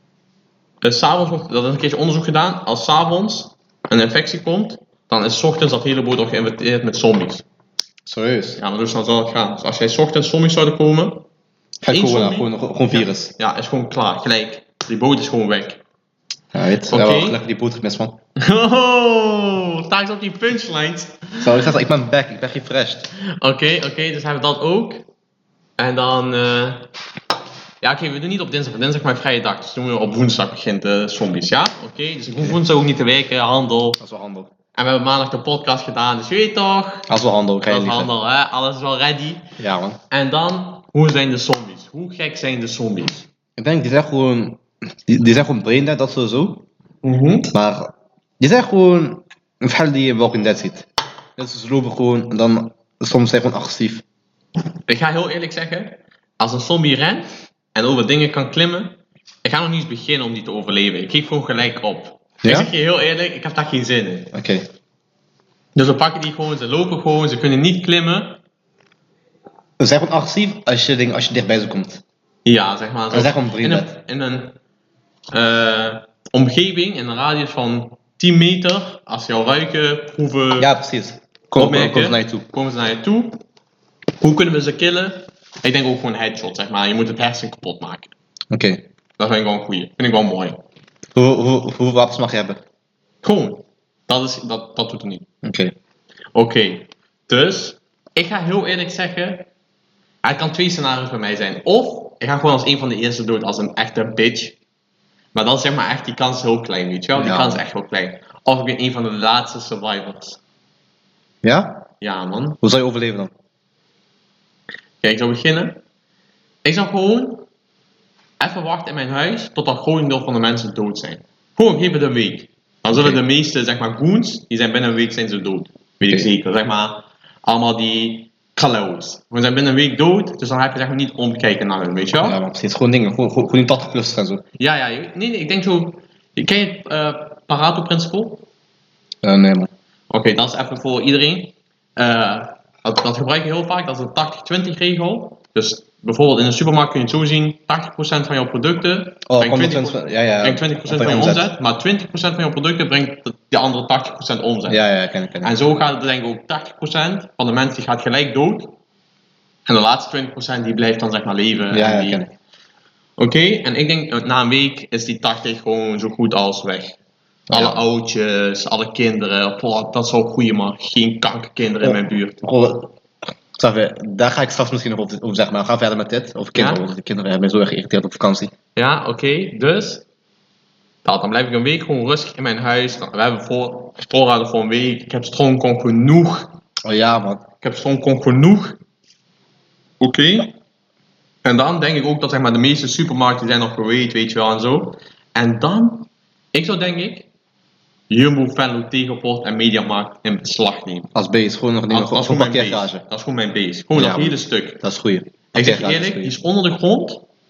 eh, s'avonds, wordt- dat is een keertje onderzoek gedaan. Als s'avonds een infectie komt, dan is 's ochtends dat hele boot al geïnfecteerd met zombies. Serieus. Ja, maar dus dan zal het gaan. Dus als jij 's ochtends zombies zouden komen, Geen Eén corona, zombie. gewoon, gewoon virus. ja, is gewoon klaar, gelijk. Die boot is gewoon weg. Ja, weet. Oké. Ja, wel, gelukkig die boot gemist, man. Oh, taaks op die punchlines. Zo, ik, ga, ik ben back. Ik ben refreshed. Oké, oké, dus hebben we dat ook. En dan. eh, Ja, oké, we doen niet op dinsdag. want Dinsdag is mijn vrije dag. Dus doen we op woensdag begint de zombies, ja? Oké, dus ik hoef woensdag ook niet te werken, handel. Dat is wel handel. En we hebben maandag de podcast gedaan, dus je weet toch? Dat is wel handel. Ga je Dat is niet zeggen. handel, hè? Alles is wel ready. Ja, man. En dan, hoe zijn de zombies? Hoe gek zijn de zombies? Ik denk, die zijn gewoon... Die, die zijn gewoon braindead, dat sowieso. Maar die zijn gewoon... Een verhaal die je in Walking Dead ziet. Dus ze lopen gewoon en dan... Soms zijn ze gewoon agressief. Ik ga heel eerlijk zeggen, als een zombie rent en over dingen kan klimmen, ik ga nog niet eens beginnen om die te overleven. Ik geef gewoon gelijk op. Ik Ja? zeg je heel eerlijk, ik heb daar geen zin in. Oké. Dus we pakken die gewoon, ze lopen gewoon, ze kunnen niet klimmen. Ze zijn gewoon agressief als je, ding, als je dichtbij ze komt. Ja, zeg maar. zo- Dat is echt een in een, vriendelijk. in een eh, omgeving, in een radius van 10 meter, als ze jou ruiken, proeven, Ja, precies. Kom, kom, kom opmerken, naar je toe. komen ze naar je toe. Hoe kunnen we ze killen? Ik denk ook gewoon headshot, zeg maar. Je moet het hersen kapot maken. Oké. Dat vind ik wel een goeie. Vind ik wel mooi. Hoe, hoe, hoeveel wapens mag je hebben? Oké. Gewoon. Dat, is, dat, dat doet er niet. Oké, dus ik ga heel eerlijk zeggen, er kan twee scenario's bij mij zijn. Of ik ga gewoon als een van de eerste dood, als een echte bitch. Maar dan zeg maar echt, die kans is heel klein, weet je wel? Die Ja. kans is echt heel klein. Of ik ben een van de laatste survivors. Ja? Ja man. Hoe zou je overleven dan? Kijk, ik zou beginnen. Ik zou gewoon even wachten in mijn huis tot dat groot deel van de mensen dood zijn. Gewoon geef het een week. Dan zullen Oké. de meeste, zeg maar, goons, die zijn binnen een week zijn ze dood. Weet ik Oké. zeker. Zeg maar, allemaal die kallows. We zijn binnen een week dood, dus dan heb je zeg maar niet omkijken naar hun, weet je wel? Ja, Ja, maar precies. Gewoon dingen. Gewoon, gewoon, gewoon in 80 plus en zo. ja. je- nee, nee, ik denk zo... je- Ken je het eh, Pareto-principe? Oké, Eh, nee, man. dat is even voor iedereen. Eh, dat, dat gebruik je heel vaak, dat is een 80-20 regel. Dus bijvoorbeeld in de supermarkt kun je het zo zien, 80% van jouw producten... Oh, brengt 120 20% ja, ja. brengt 20% van je omzet, maar 20% van jouw producten brengt de- de andere 80% omzet. Ja, ja, ken ik, ken ik. En zo gaat het denk ik ook 80% van de mensen die gaat gelijk dood. En de laatste 20% die blijft dan zeg maar leven. Ja, en ja, die- ken ik. Oké, en ik denk eh, na een week is die 80 gewoon zo goed als weg. Alle Ja. oudjes, alle kinderen, Plat, dat is wel goeie man. Geen kankerkinderen in Ja. mijn buurt. Goh, Snap je? Daar ga ik straks misschien nog op, op zeg maar. Ga verder met dit. Over kinderen. Ja? Want de kinderen hebben mij zo erg geïrriteerd op vakantie. Ja, oké, dus. Dat, dan blijf ik een week gewoon rustig in mijn huis. Dan- We hebben voor, voorraden voor een week. Ik heb stroomkon genoeg. Oh ja, man. Ik heb stroomkon genoeg. Oké. En dan denk ik ook dat zeg maar, de meeste supermarkten zijn nog geweest, weet je wel, en zo. En dan, ik zou denk ik, Jumbo, Venlo, Tegenpoort en Mediamarkt in beslag nemen. Als B is gewoon nog Dat, dat dingen. Gewoon is gewoon een mijn base. parkeergarage. Dat is gewoon mijn base. Gewoon Ja, dat man. hele stuk. Dat is goeie. Ik zeg je Parkeergarage is eerlijk, die goeie. is onder de grond.